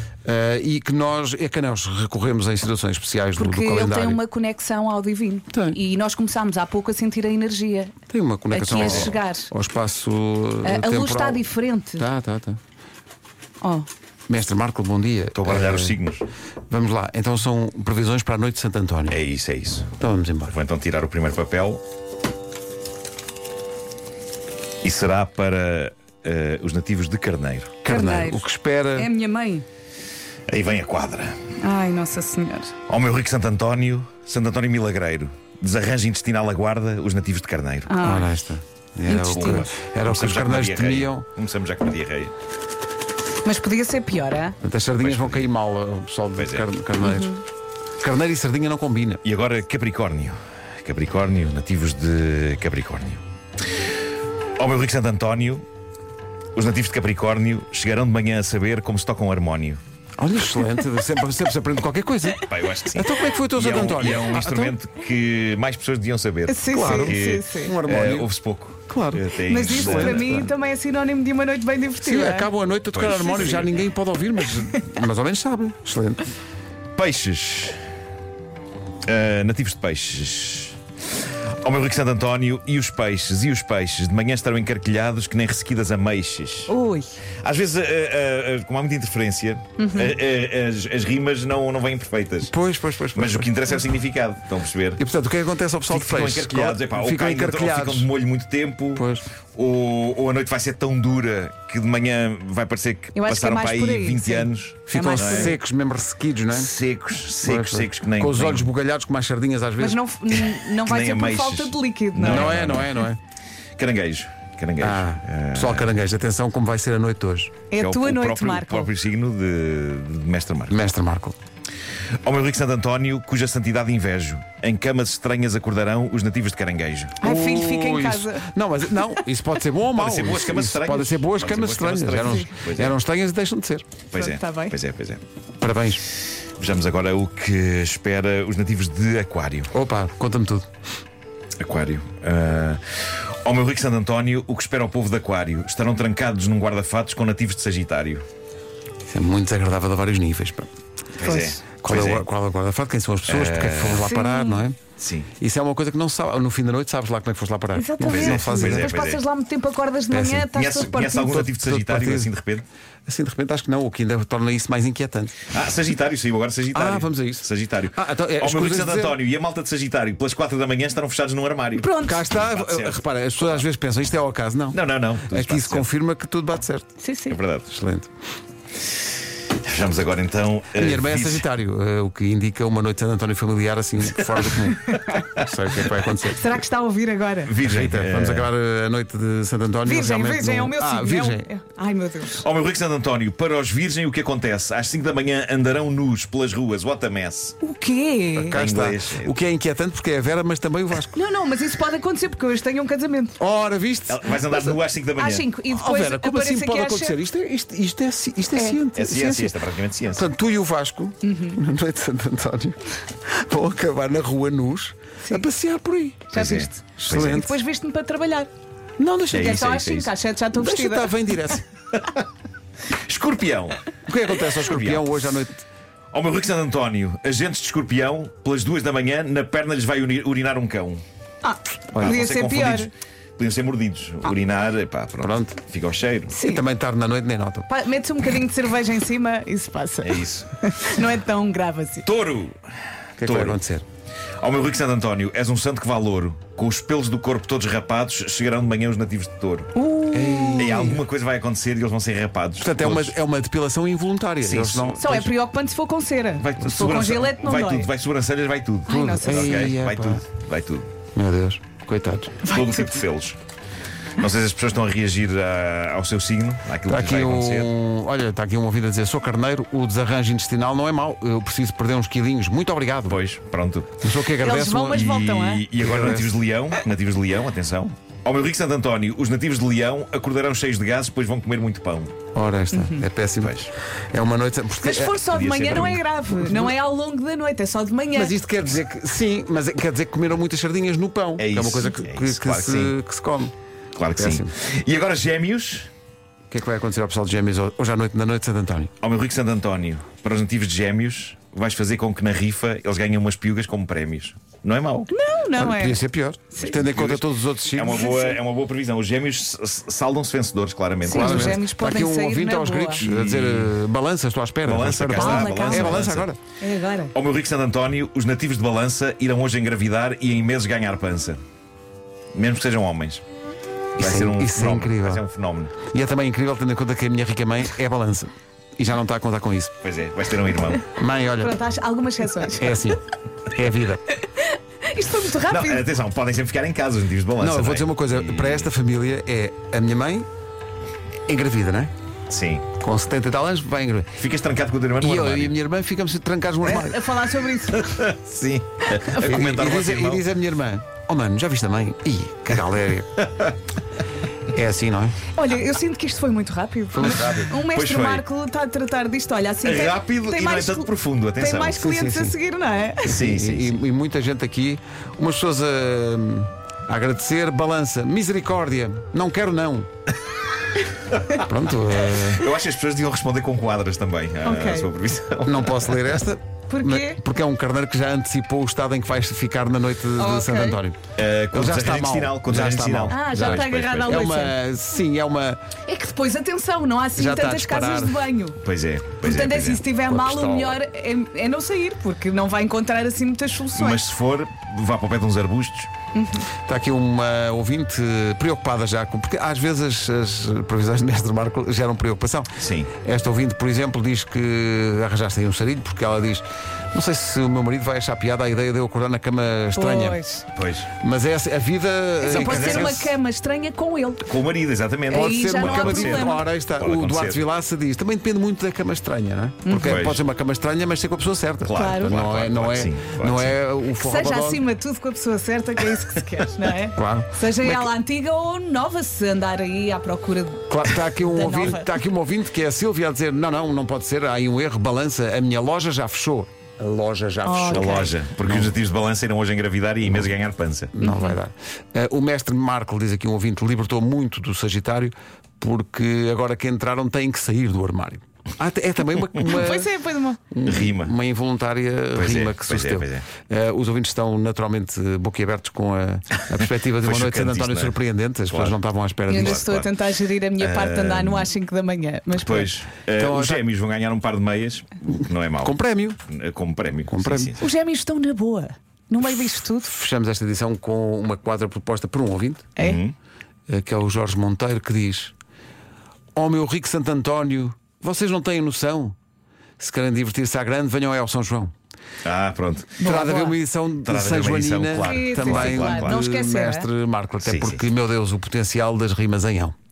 Eh, e que nós, é que nós recorremos em situações especiais do- Porque do ele calendário. tem uma conexão ao divino. Tem. E nós começámos há pouco a sentir a energia. Tem uma conexão Aqui ao, a chegar. ao espaço. A, eh, a temporal. luz está diferente. Tá, tá, tá. Oh, Mestre Marco, bom dia. Estou a baralhar Eh, os signos. Vamos lá, então são previsões para a noite de Santo António. É isso, é isso. Então vamos embora. Vou então tirar o primeiro papel. E será para eh, os nativos de Carneiro. Carneiro, Carneiro. o que espera. é a minha mãe. Aí vem a quadra. Ai, Nossa Senhora. Ao meu rico Santo António, Santo António Milagreiro. Desarranjo intestinal aguarda os nativos de Carneiro. Ora, aí está. Ah, Era o, Ah. Intestino. que, era o que Começamos os já com carneiros a diarreia. temiam. Começamos já com a diarreia. Mas podia ser pior, é? Portanto, As sardinhas vão cair mal, o pessoal de Pois é. car- carneiros. Uhum. Carneiro e sardinha não combina. E agora Capricórnio. Capricórnio, nativos de Capricórnio. Ao meu rico Santo António, os nativos de Capricórnio chegarão de manhã a saber como se toca um harmónio. Olha, excelente, sempre, sempre se aprende qualquer coisa. Pá, eu acho que sim. Então como é que foi o teu E é Santo um- António? e É um, Ah, então- instrumento que mais pessoas deviam saber. Sim, Claro. sim, sim, Que, sim. Um harmónio. eh, Ouve-se pouco. Eh, Claro. Até Mas isso interessante. para mim também é sinónimo de uma noite bem Sim, divertida. acabam a noite a tocar Pois, harmónio, sim, já sim. ninguém pode ouvir, mas mais ou menos sabe. Excelente. Peixes. Ah, nativos de peixes. Ao meu rico Santo António, e os peixes, e os peixes, de manhã estarão encarquilhados que nem ressequidas ameixes. Ui, Às vezes, ah, ah, ah, como há muita interferência, ah, ah, as, as rimas não, não vêm perfeitas. Pois, pois, pois. pois. Mas o que interessa é o significado, estão a perceber? E portanto, o que é que acontece ao pessoal de Ficam peixe? encarquilhados, epá, ou, ficam caem, ou ficam encarquilhados. de molho muito tempo, Pois. ou, ou a noite vai ser tão dura que de manhã vai parecer que Eu acho que é passaram mais para por aí, aí, 20 sim. anos. Ficam mais por aí. secos, mesmo ressequidos, não é? é? Secos, Pois, secos, pois. secos, que nem. Com os nem- olhos bugalhados, com mais sardinhas às mas vezes. não, não vai nem ser por ameixas. falta de líquido, não, Não, é? não é, não é, não é. Caranguejo. Caranguejo. Ah, Ah, pessoal caranguejo, atenção como vai ser a noite de hoje. É que a o- tua o noite, próprio, Marco. O próprio signo de, de Mestre Marco. Mestre Marco. Ao meu rico Santo António, cuja santidade invejo, em camas estranhas acordarão os nativos de caranguejo. Ai, filho, fica Oh, em isso- casa. Não, mas não, isso pode ser bom ou mau. ser boas Isso- camas isso estranhas. Podem ser boas Podem ser camas boas camas estranhas. estranhas. Eram, Pois é. eram estranhas e deixam de ser. Pois é, Pronto, tá bem. pois é, pois é. Parabéns. Vejamos agora o que espera os nativos de Aquário. Opa, conta-me tudo. Aquário. Ah, ao meu rico Santo António, o que espera o povo de Aquário? Estarão trancados num guarda-fatos com nativos de Sagitário. Isso é muito desagradável a vários níveis. pá. Pois, Pois. é. Qual é, pois o- qual é o guarda-fato? Quem são as pessoas? Porque é que fomos lá Sim. parar, não é? Sim. Tá Isso é uma coisa que não se sabe. No fim da noite sabes lá como é que foste lá parar. Exatamente. Não, não é, fazes pois ideia. Depois passas pois lá muito tempo, acordas de Péssimo. manhã, tá estás Conhece, todo conhece algum partido. nativo de Todo- todo Sagitário partido. assim de repente? Assim de repente acho que não, o que ainda torna isso mais inquietante. Ah, Sagitário, saiu agora Sagitário. Ah, vamos a isso. Sagitário. Ah, então, é, Ao meu rico escusas Santo dizer- António e a malta de Sagitário, pelas 4 da manhã, estarão fechados num armário. Pronto. Cá está, Bate certo. repara, as pessoas às vezes pensam isto é ao acaso, não. Não, não, não. Tudo Aqui está se certo. confirma É que tudo bate certo. Sim, sim. É verdade. Excelente. Vejamos agora então. A minha irmã é vice- Sagitário, eh, o que indica uma noite de Santo António familiar assim fora do comum. Não sei o que é que vai acontecer. Será que está a ouvir agora? Virgem. Rita, eh, vamos acabar eh, a noite de Santo António. Virgem, Realmente virgem, não- é o meu ah, signo. Virgem. é o- Ai, meu Deus. Ao meu rico Santo António, para os virgem, o que acontece? Às 5 da manhã andarão nus pelas ruas, what a mess. O quê? Cá Em está. inglês. O que é inquietante porque é a Vera, mas também o Vasco. Não, não, mas isso pode acontecer porque hoje tenho um casamento. Ora, viste? Ela- Vais andar nu às 5 da manhã. Às 5 e Oh, depois Vera, como aparece assim aqui pode às acontecer? sete. Isto é, isto, isto é, ci- isto é, ciente. É ciência, isto é praticamente ciência. Portanto, tu e o Vasco, Uhum. na noite de Santo António, vão acabar na rua nus Sim. a passear por aí. Já Pois é. viste? E Excelente. depois viste-me para trabalhar. Não, deixa É É isso, só às isso, é 5, isso. às 7 já estou Deixa estar vestida. bem direto. Escorpião. O que é que acontece ao escorpião hoje à noite? Ao meu rico Santo António, agentes de escorpião, pelas 2 da manhã, na perna lhes vai unir- urinar um cão. Ah, Pá, podia vão ser pior. confundidos. Podiam ser mordidos. Urinar, epá, pronto. Pronto. Fica o cheiro. E também tarde na noite nem nota. Pá, Metes um bocadinho de cerveja em cima e se passa. É isso. Não é tão grave assim. Touro. O que é que vai Touro. acontecer? Ao meu rico Santo António, és um santo que vá louro. Com os pelos do corpo todos rapados, chegarão de manhã os nativos de touro. E alguma coisa vai acontecer e eles vão ser rapados. Portanto, é uma, Todos. é uma depilação involuntária. Sim, Eles não- Só é preocupante se for com cera. Vai se for com sobrancelha- gilete, não vai dói. tudo, vai sobrancelhas, vai tudo. Ai, nossa Ok? senhora. Vai Epá. tudo, vai tudo. Meu Deus, coitados. Todo tipo de pelos. Não sei se as pessoas estão a reagir a- ao seu signo, àquilo Está que lhes vai Tá aqui acontecer. um. Olha, está aqui um ouvido a dizer: sou carneiro, o desarranjo intestinal não é mau. Eu preciso perder uns quilinhos. Muito obrigado. Pois, pronto. Não sou que agradece. vão, uma- mas vão- Voltam, e, e agora nativos de leão, nativos de leão, atenção. Ao meu rico Santo António, os nativos de Leão acordarão cheios de gases, pois vão comer muito pão. Ora, esta é péssima. Uhum. Pois. É uma noite. porque- Mas se for só de Podia manhã ser não é muito. grave. Não é ao longo da noite, é só de manhã. Mas isto quer dizer que. Sim, mas é- quer dizer que comeram muitas sardinhas no pão. É que é uma isso, coisa que, é que- isso, que claro que se, sim. que se come. Claro que Péssimo. sim. E agora gêmeos. O que é que vai acontecer ao pessoal de gêmeos hoje à noite, na noite de Santo António? Ao meu rico Santo António, para os nativos de gêmeos, vais fazer com que na rifa eles ganhem umas piugas como prémios. Não é mau. Não, não Olha, é. Podia ser pior. Tendo em conta todos os outros É uma signos. boa, é uma boa previsão. Os gêmeos s- saldam-se vencedores, claramente. Sim, os Claramente. Os gêmeos Está podem aqui um sair ouvinte na aos boa. gritos a dizer eh, balança, estou à espera. Balança, cá estou à está, espera. Calma, balança, É balança balança. agora. É agora. Ao meu rico Santo António, os nativos de balança irão hoje engravidar e em meses ganhar pança. Mesmo que sejam homens. Vai Isso é- ser um isso é fenómeno. incrível. Vai ser um fenómeno. E é também incrível tendo em conta que a minha rica mãe é balança. E já não está a contar com isso. Pois é, vais ter um irmão. Mãe, olha, Pronto, há algumas exceções. é assim. É a vida. Isto foi muito Não, rápido. atenção, podem sempre ficar em casa os nativos de balança. Não, eu não vou é? dizer uma coisa. E- Para esta família é a minha mãe engravida, não é? Sim. Com 70 e tal anos, vai engravidar. Ficas trancado com o teu irmão no E eu armário. e a minha irmã ficamos trancados no armário. A falar sobre isso. Sim. A E, comentar e o diz, vosso e irmão. diz a minha irmã: Oh mano, já viste a mãe? Ih, que galéria. é assim, não é? Olha, eu sinto que isto foi muito rápido. Foi muito rápido. Um Pois mestre foi. Marco está a tratar disto. Olha, assim. tem- Rápido tem e não é mais tanto cl- profundo, atenção. Tem mais Sim, sim, clientes sim. a seguir, não é? Sim, E- sim. e, sim. e muita gente aqui, umas pessoas a, a agradecer, balança, misericórdia, não quero não. Pronto, eh, Eu acho que as pessoas deviam responder com quadras também à, à Ok. sua previsão. não posso ler esta. Porquê? mas- Porque é um carneiro que já antecipou o estado em que vais ficar na noite de Ok. Santo António. Uh, com Ele já desarranjo está de mal. sinal, com Já desarranjo de está sinal. mal. Ah, já está agarrado à É luz. uma. Sim, é uma. É que depois, atenção, não há assim Já está a tantas disparar. casas de banho. Pois é, pois é. Portanto, é Pois assim, se é. estiver Uma mal, pistola. o melhor é, é não sair, porque não vai encontrar assim muitas soluções. Mas se for, vá para o pé de uns arbustos. Está aqui uma ouvinte eh, preocupada já com. Porque às vezes as, as previsões do mestre Marco geram preocupação. Sim. Esta ouvinte, por exemplo, diz que arranjaste aí um sarilho, porque ela diz: Não sei se o meu marido vai achar piada a ideia de eu acordar na cama estranha. Pois. Pois. Mas é a vida. Só eh, pode ser uma cama estranha com ele. Com o marido, exatamente. Aí Pode ser já uma não há cama problema. de Ora, aí está. Pode o Duarte acontecer. Vilaça diz: também depende muito da cama estranha, não é? Porque Pois. pode ser uma cama estranha, mas ser com a pessoa certa. Claro, Não Uhum. Claro. claro, é, claro, não claro é, que sim, claro não que é o forró Seja assim. bodó. acima de tudo com a pessoa certa, que é isso que se quer, não é? Claro. Seja Como é que- ela antiga ou nova, se andar aí à procura de. Claro, está aqui, um Da ouvinte, nova. está aqui um ouvinte que é a Silvia a dizer: não, não, não pode ser, há aí um erro, balança, a minha loja já fechou. A loja já Oh, fechou. A Ok. loja, porque os nativos de balança irão hoje engravidar e em vez de ganhar pança. Não vai dar. Eh, o mestre Marco, diz aqui um ouvinte, libertou muito do Sagitário porque agora que entraram têm que sair do armário. Ah, é também uma, uma, Pois é, pois não. Rima. uma involuntária Pois é, rima que pois é, sucedeu. pois é. Eh, os ouvintes estão naturalmente eh, boquiabertos com a, a perspectiva de Foi uma noite de Santo chocante António isto, não é? surpreendente. As pessoas Claro. não estavam à espera Eu ainda disso. Claro, estou claro. a tentar gerir a minha parte de andar no às 5 da manhã. Mas Pois. eh, Então, os já- gêmeos vão ganhar um par de meias, que não é mau. Com prémio. Eh, Como prémio. Com Sim, prémio. sim, sim. pronto. Os gêmeos estão na boa. No meio disto tudo. Fechamos esta edição com uma quadra proposta por um ouvinte. É? Uhum. eh, que é o Jorge Monteiro, que diz: Ó meu rico Santo António, vocês não têm noção? Se querem divertir-se à grande, venham aí ao São João. Ah, pronto. Terá de boa. haver uma edição de Terá de haver San uma edição, Joanina claro. Sim, sim, também sim, claro, de claro. Não esquecer, mestre Marco, até Sim, porque, sim. meu Deus, o potencial das rimas em ão.